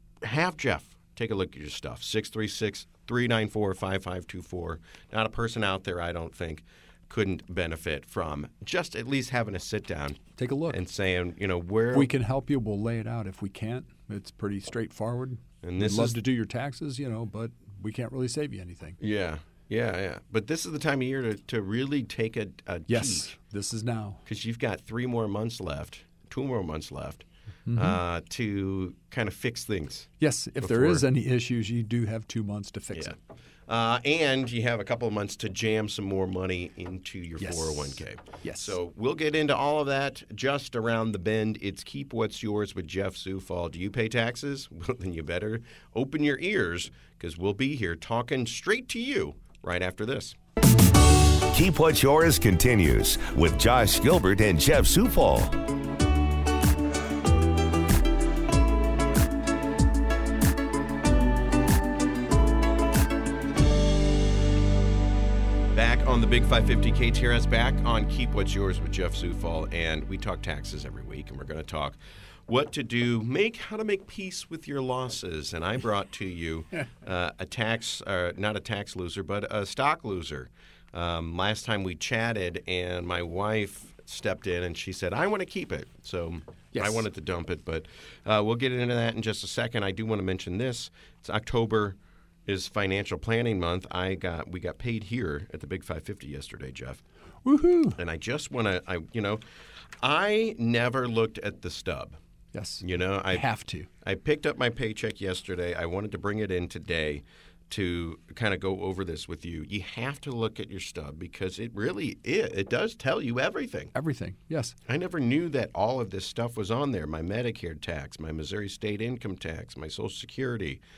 have Jeff take a look at your stuff. 636 394 5524. Not a person out there, I don't think, couldn't benefit from just at least having a sit down Take a look. and saying, you know, where If we can help you, we'll lay it out. If we can't, it's pretty straightforward. And this We'd love is- to do your taxes, you know, but we can't really save you anything. Yeah, yeah, yeah. But this is the time of year to, to really take a, a Yes, this is now. because you've got three more months left, two more months left Mm-hmm. uh, to kind of fix things. Yes, if there is any issues, you do have two months to fix it. Uh, and you have a couple of months to jam some more money into your Yes. 401k. Yes. So we'll get into all of that just around the bend. It's Keep What's Yours with Jeff Zufall. Do you pay taxes? Well, then you better open your ears because we'll be here talking straight to you right after this. Keep What's Yours continues with Josh Gilbert and Jeff Supal. Back on the Big 550 KTRS, back on Keep What's Yours with Jeff Zufall, and we talk taxes every week, and we're going to talk what to do, make how to make peace with your losses. And I brought to you uh, a tax, uh, not a tax loser, but a stock loser. Um, last time we chatted, and my wife stepped in and she said, "I want to keep it," so I Yes. wanted to dump it, but uh, we'll get into that in just a second. I do want to mention this: it's October is financial planning month. I got we got paid here at the Big 550 yesterday, Jeff, Woohoo! and I just want to I you know I never looked at the stub. Yes, You know I you have to. I picked up my paycheck yesterday. I wanted to bring it in today to kind of go over this with you. You have to look at your stub because it really it, it does tell you everything. Everything. Yes. I never knew that all of this stuff was on there my Medicare tax, my Missouri state income tax, my Social Security,